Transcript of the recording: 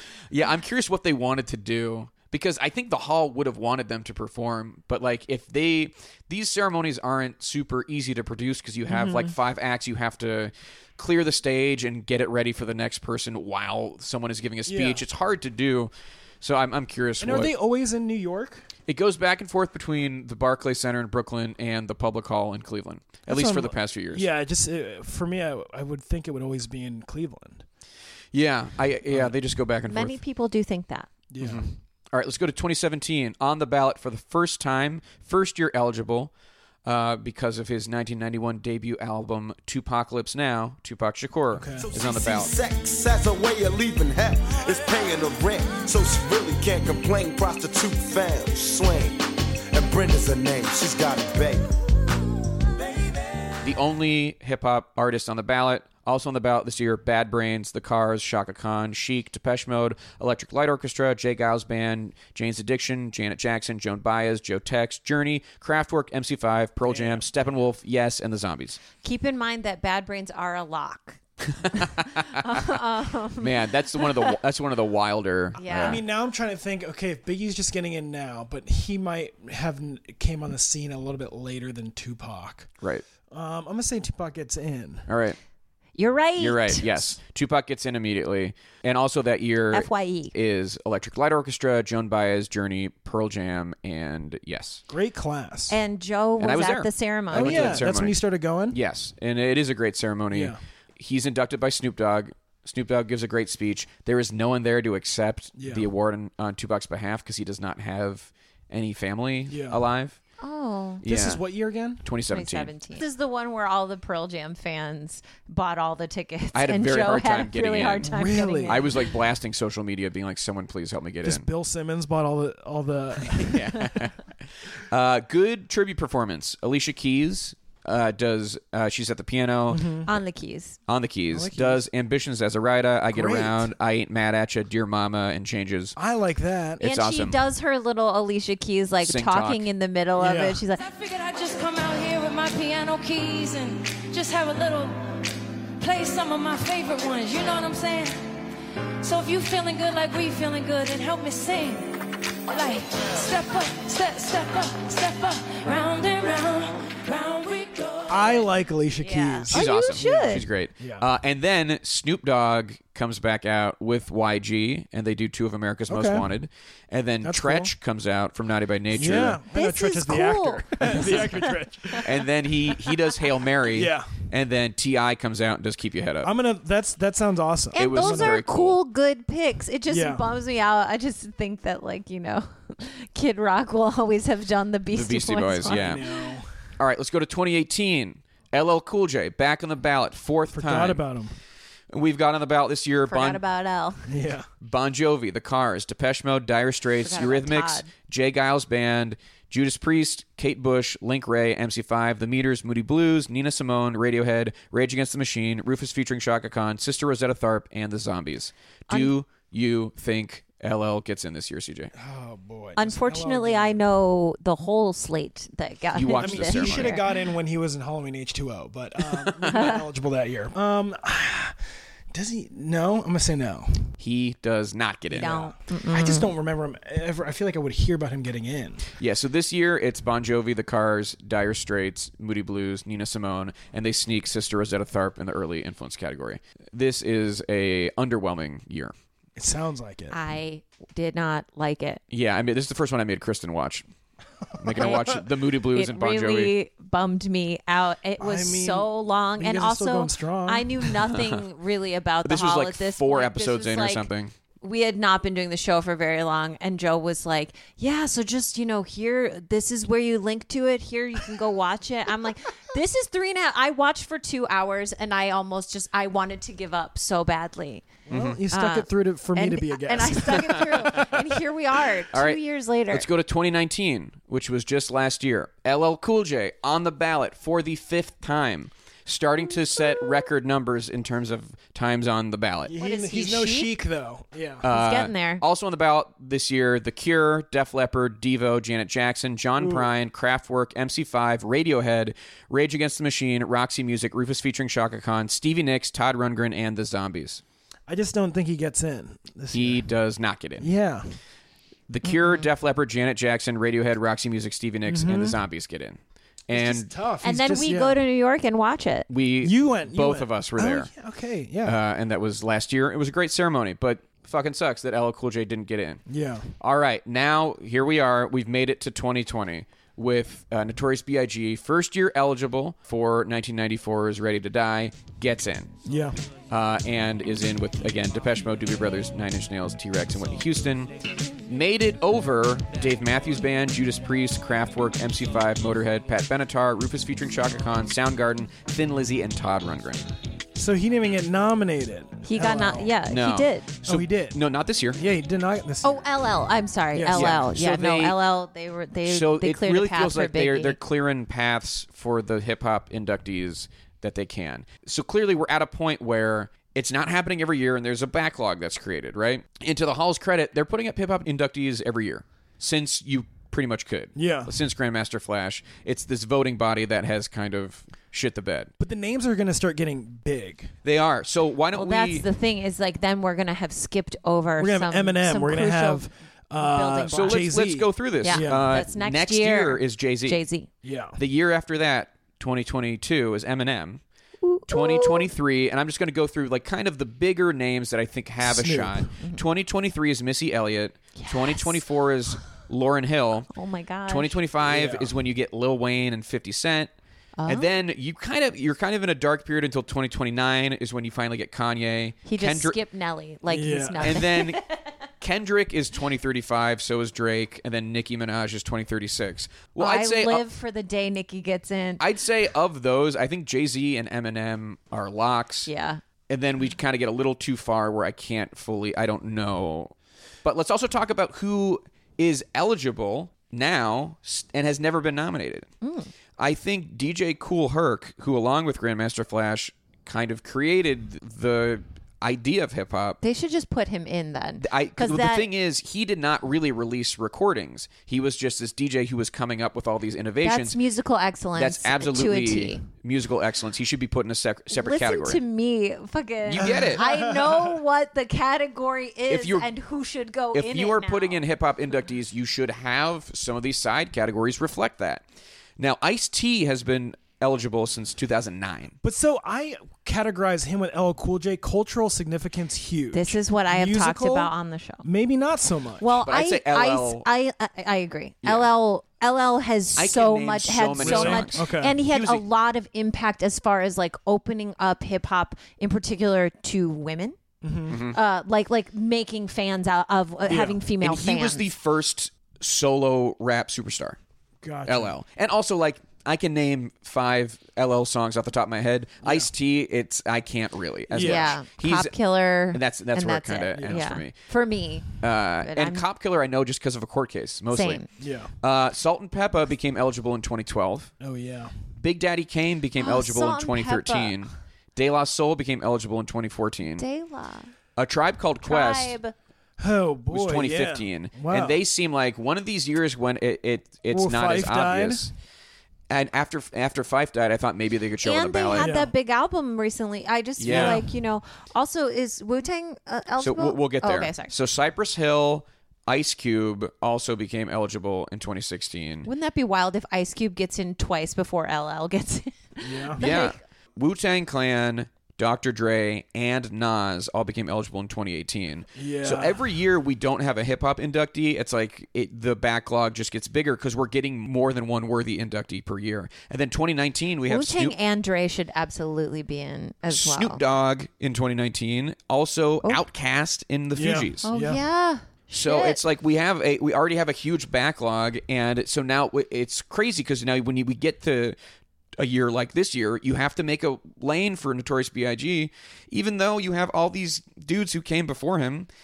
yeah, I'm curious what they wanted to do because I think the hall would have wanted them to perform, but like if they these ceremonies aren't super easy to produce because you have Mm-hmm. like five acts, you have to clear the stage and get it ready for the next person while someone is giving a speech. It's hard to do. So I'm, I'm curious. And what, are they always in New York? It goes back and forth between the Barclay Center in Brooklyn and the Public Hall in Cleveland, at That's least what for I'm- the past few years. Yeah, just uh, for me, I, I would think it would always be in Cleveland. yeah, I yeah. They just go back and forth. Many people do think that. Yeah. Mm-hmm. All right, let's go to 2017. On the ballot for the first time, first year eligible, uh, because of his 1991 debut album Tupacalypse Now, Tupac Shakur is on the ballot. Sex as a way of leaving hell. It's paying the rent, so she really can't complain. Prostitute found, slang. And Brenda's her name, she's got a baby. The only hip hop artist on the ballot. Also on the ballot this year, Bad Brains, The Cars, Shaka Khan, Chic, Depeche Mode, Electric Light Orchestra, Jay Giles Band, Jane's Addiction, Janet Jackson, Joan Baez, Joe Tex, Journey, Kraftwerk, MC5, Pearl Jam, Steppenwolf, Yes, and The Zombies. Keep in mind that bad brains are a lock. Man, that's one of the that's one of the wilder. Yeah. I mean, now I'm trying to think. Okay, if Biggie's just getting in now, but he might have n- came on the scene a little bit later than Tupac. right. Um, I'm gonna say Tupac gets in. All right. You're right. You're right. Yes, Tupac gets in immediately, and also that year FYE. is Electric Light Orchestra, Joan Baez, Journey, Pearl Jam, and yes, Great class. And Joe was, And I was at there. I the oh ceremony. went to yeah, that that's when ceremony. you started going. yes, and it is a great ceremony. Yeah. He's inducted by Snoop Dogg. Snoop Dogg gives a great speech. There is no one there to accept Yeah. the award on, on Tupac's behalf because he does not have any family Yeah. alive. Oh. This Yeah. is what year again? 2017. 2017. This is the one where all the Pearl Jam fans bought all the tickets. I had a and very Joe hard had time a getting really in. hard time Really? getting in. I was like blasting social media, being like, "Someone please help me get Just in." Bill Simmons bought all the all the. Uh, good tribute performance. Alicia Keys uh, does. Uh, she's at the piano Mm-hmm. on the keys. on the keys. Does ambitions as a writer. I get Great. around. I ain't mad at you, dear mama, and changes. I like that. It's and awesome. she does her little Alicia Keys like Sing talking talk. in the middle of Yeah. it. She's like, I figured I'd just come out here with my piano keys and just have a little play some of my favorite ones. You know what I'm saying? So if you feeling good like we feeling good, then help me sing. Like step up, step, step up, step up, round and round, round we go. I like Alicia Yeah. Keys. Oh, She's you awesome. should. She's great. Yeah. Uh, and then Snoop Dogg comes back out with YG, and they do two of America's Most Okay. Wanted. And then That's Tretch comes out from Naughty by Nature. Yeah, I know This Tretch is the cool. actor. the actor Tretch. And then he he does Hail Mary. Yeah. And then Ti comes out and does Keep Your Head Up. I'm gonna. That's that sounds awesome. and was those very are cool. cool, good picks. It just Yeah. bums me out. I just think that, like, you know, Kid Rock will always have done the the Beastie, Beastie Boys. Boys. one. yeah. All right, let's go to 2018. LL Cool J back on the ballot, fourth Forgot time. about him. We've got on the ballot this year. Forgot Bon, about L. Yeah. bon Jovi, The Cars, Depeche Mode, Dire Straits, Forgot about Eurythmics, Todd. Jay Giles Band, Judas Priest, Kate Bush, Link Ray, MC5, The Meters, Moody Blues, Nina Simone, Radiohead, Rage Against the Machine, Rufus featuring Shaka Khan, Sister Rosetta Tharp, and The Zombies. Do you think LL gets in this year, CJ? Unfortunately, I know the whole slate that got You him watched the this He ceremony. year. should have got in when he was in Halloween H2O, but um, not eligible that year. Um, Does he? No, I'm gonna say no. He does not get in. Don't. I just don't remember him ever. I feel like I would hear about him getting in. Yeah, so this year it's Bon Jovi, The Cars, Dire Straits, Moody Blues, Nina Simone, and they sneak Sister Rosetta Tharpe in the early influence category. This is a underwhelming year. It sounds like it. I did not like it. Yeah, I mean this is the first one I made Kristen watch. Making her watch the Moody Blues it and Bon Jovi. really bummed me out. It was I mean, so long, you and guys are still also going strong. I knew nothing really about the This was hall like at this four point. This episodes was in or like- something. We had not been doing the show for very long, and Joe was like, "Yeah, so just you know, here this is where you link to it. Here you can go watch it." I'm like, "This is three and a half." I watched for two hours, and I almost just I wanted to give up so badly. Well, Mm-hmm. you stuck it through to, for me Ah. and, to be a guest. and I stuck it through, and here we are, two All right, years later. Let's go to 2019, which was just last year. LL Cool J on the ballot for the fifth time, starting to set record numbers in terms of times on the ballot. He- What is he, he's no chic? chic though. Yeah. Uh, He's getting there. Also on the ballot this year, The Cure, Def Leppard, Devo, Janet Jackson, John Prine, Kraftwerk, MC5, Radiohead, Rage Against the Machine, Roxy Music, Rufus featuring Shaka Khan, Stevie Nicks, Todd Rundgren, and The Zombies. I just don't think he gets in. This He does not get in. year. Yeah. Mm-hmm. The Cure, Def Leppard, Janet Jackson, Radiohead, Roxy Music, Stevie Nicks, and The Zombies get in. And It's tough. and Oh, He's then just- we yeah. go to New York and watch it. we You went. you both went. of us were Oh, there yeah, okay. Yeah. uh, and that was last year it was a great ceremony but fucking sucks that LL Cool J didn't get in yeah. all right now here we are we've made it to 2020 with uh, Notorious B.I.G. first year eligible for 1994 is Ready to Die gets in Yeah. uh, and is in with again Depeche Mode, Doobie Brothers, Nine Inch Nails, T Rex, and Whitney Houston. Made it over Dave Matthews Band, Judas Priest, Kraftwerk, MC5, Motorhead, Pat Benatar, Rufus featuring Chaka Khan, Soundgarden, Thin Lizzy, and Todd Rundgren. So he didn't even get nominated. He got Hello. not. Yeah, No. he did. oh, he did. No, not this year. Yeah, he did not. This Oh, LL. I'm sorry, Yes. LL. Yeah. Yeah, So no, they- LL. They were they. so they it cleared really a path feels for like they're Biggie. they're clearing paths for the hip hop inductees that they can. So clearly, we're at a point where it's not happening every year, and there's a backlog that's created. Right? And to the hall's credit, they're putting up hip hop inductees every year since you pretty much could. Yeah. Since Grandmaster Flash, it's this voting body that has kind of shit the bed. But the names are going to start getting big. They are. So why Well, don't we? that's the thing is like then we're gonna have skipped over. We're some, gonna have Eminem. some We're gonna crucial have uh, building so so blocks. Jay let's, Z. let's go through this. Yeah, Yeah. Uh, that's next, year. is Jay Z. Jay Z. Yeah. The year after that, 2022, is Eminem. oh. 2023, and I'm just going to go through like kind of the bigger names that I think have a Snoop. shot. Mm-hmm. 2023 is Missy Elliott. 2024 is Lauren Hill. Oh my gosh. 2025 is when you get Lil Wayne and 50 Cent. Oh. And then you kind of you're kind of in a dark period until 2029 is when you finally get Kanye. He just Kendrick- skipped Nelly like Yeah. he's nothing. and then Kendrick is 2035, so is Drake, and then Nicki Minaj is 2036. Well, Oh, I I'd say uh, live for the day Nikki gets in. I'd say of those, I think Jay Z and Eminem are locks. yeah. And then we kind of get a little too far where I can't fully, I don't know. But let's also talk about who is eligible now s- and has never been nominated. Mm. I think DJ Cool Herc, who along with Grandmaster Flash kind of created the idea of hip hop, They should just put him in then. I cause because the thing is, he did not really release recordings. He was just this DJ who was coming up with all these innovations. that's musical excellence. That's to a absolutely T. musical excellence. He should be put in a sec- separate Listen category. to me, fucking. You get it. I know what the category is you're- and who should go if in you it are now. putting in hip hop inductees, you should have some of these side categories reflect that. Now, Ice T has been eligible since 2009. But so I categorize him with LL Cool J. Cultural significance huge. This is what I have talked Musical, about on the show. Maybe not so much. Well, But I, I'd say I- LL. I, I, I agree. LL LL has I can so name much so had many so songs. much, Okay. and he had was a a- lot of impact as far as like opening up hip hop, in particular to women. Mm-hmm. Uh, like like making fans out of uh, having female and he fans. was the first solo rap superstar. Gotcha. LL. And also, like, I can name five LL songs off the top of my head. Ice T, it's I can't really. As yeah, much. He's, pop killer. And that's that's and where it it. kind of ends yeah. for me. For me, Uh, But and I'm- Cop Killer, I know just because of a court case, mostly. Same. Yeah. Uh, Salt and Peppa became eligible in 2012. Oh yeah. Big Daddy Kane became Oh, eligible in Salt and 2013. De La Soul became eligible in 2014. De La a Tribe Called Quest Tribe. Oh boy. was yeah. 2015, Wow. and they seem like one of these years when it, it it's Well, not as Fife died. obvious. and after after Fife died, I thought maybe they could show it on a and they ballad. had that big album recently. I just Yeah. feel like you know. Also, is Wu Tang uh, so eligible? we'll, we'll get Oh, there. okay, sorry. So Cypress Hill, Ice Cube also became eligible in 2016. Wouldn't that be wild if Ice Cube gets in twice before LL gets in? Yeah. yeah, Wu Tang Clan. Dr. Dre and Nas all became eligible in 2018. Yeah. So every year we don't have a hip hop inductee. It's like it, the backlog just gets bigger because we're getting more than one worthy inductee per year. And then 2019 we have Wu Tang Snoop and Dre should absolutely be in as well. Snoop Dogg in 2019, also Outcast in the Fugees. Oh yeah. Yeah. So Shit. it's like we have a we already have a huge backlog, and so now w- it's crazy because now when you, we get to a year like this year, you have to make a lane for Notorious B.I.G. Even though you have all these dudes who came before him.